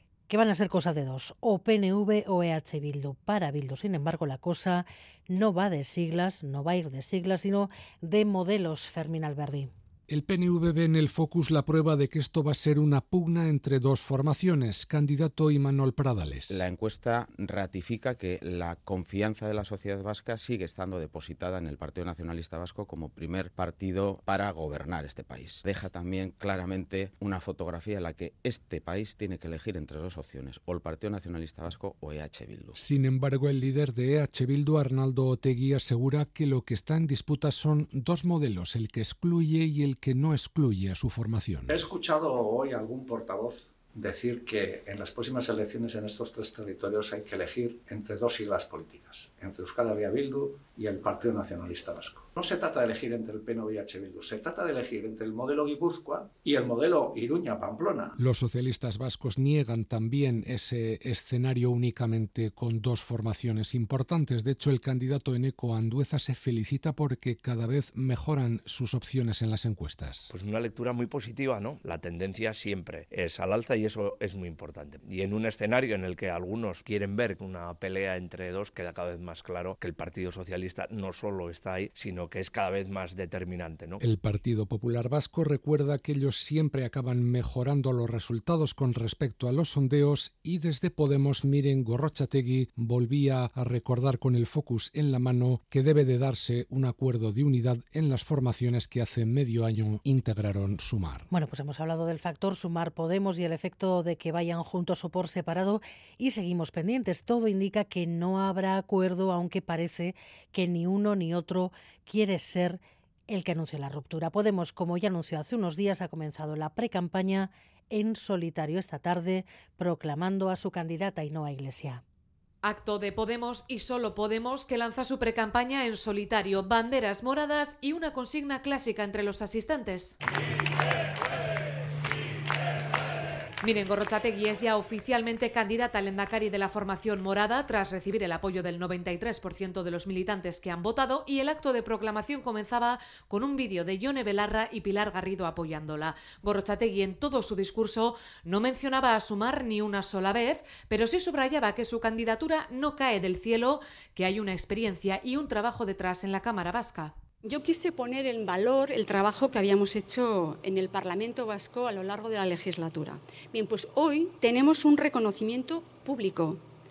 que van a ser cosa de dos, o PNV o EH Bildu. Para Bildu, sin embargo, la cosa no va de siglas, no va a ir de siglas, sino de modelos, Fermín Alberdi. El PNV ve en el Focus la prueba de que esto va a ser una pugna entre dos formaciones, candidato y Manuel Pradales. La encuesta ratifica que la confianza de la sociedad vasca sigue estando depositada en el Partido Nacionalista Vasco como primer partido para gobernar este país. Deja también claramente una fotografía en la que este país tiene que elegir entre dos opciones, o el Partido Nacionalista Vasco o EH Bildu. Sin embargo, el líder de EH Bildu, Arnaldo Otegui, asegura que lo que está en disputa son dos modelos, el que excluye y el que no excluye a su formación. He escuchado hoy algún portavoz decir que en las próximas elecciones en estos tres territorios hay que elegir entre dos siglas políticas, entre Euskal Herria Bildu y el Partido Nacionalista Vasco. No se trata de elegir entre el PNV y H. Bildu, se trata de elegir entre el modelo Guipúzcoa y el modelo Iruña-Pamplona. Los socialistas vascos niegan también ese escenario únicamente con dos formaciones importantes. De hecho, el candidato Eneco Andueza se felicita porque cada vez mejoran sus opciones en las encuestas. Pues una lectura muy positiva, ¿no? La tendencia siempre es al alza y eso es muy importante. Y en un escenario en el que algunos quieren ver una pelea entre dos, queda cada vez más claro que el Partido Socialista no solo está ahí, sino que es cada vez más determinante. ¿no? El Partido Popular Vasco recuerda que ellos siempre acaban mejorando los resultados con respecto a los sondeos y desde Podemos Miren Gorrochategui volvía a recordar con el focus en la mano que debe de darse un acuerdo de unidad en las formaciones que hace medio año integraron Sumar. Bueno, pues hemos hablado del factor Sumar Podemos y el efecto de que vayan juntos o por separado y seguimos pendientes. Todo indica que no habrá acuerdo, aunque parece que ni uno ni otro quiere ser el que anuncie la ruptura. Podemos, como ya anunció hace unos días, ha comenzado la precampaña en solitario esta tarde, proclamando a su candidata y no a Iglesia. Acto de Podemos y solo Podemos que lanza su precampaña en solitario, banderas moradas y una consigna clásica entre los asistentes. Miren Gorrochategui es ya oficialmente candidata al Endacari de la formación morada tras recibir el apoyo del 93% de los militantes que han votado y el acto de proclamación comenzaba con un vídeo de Yone Belarra y Pilar Garrido apoyándola. Gorrochategui en todo su discurso no mencionaba a Sumar ni una sola vez, pero sí subrayaba que su candidatura no cae del cielo, que hay una experiencia y un trabajo detrás en la Cámara Vasca. Yo quise poner en valor el trabajo que habíamos hecho en el Parlamento Vasco a lo largo de la legislatura. Bien, pues hoy tenemos un reconocimiento público,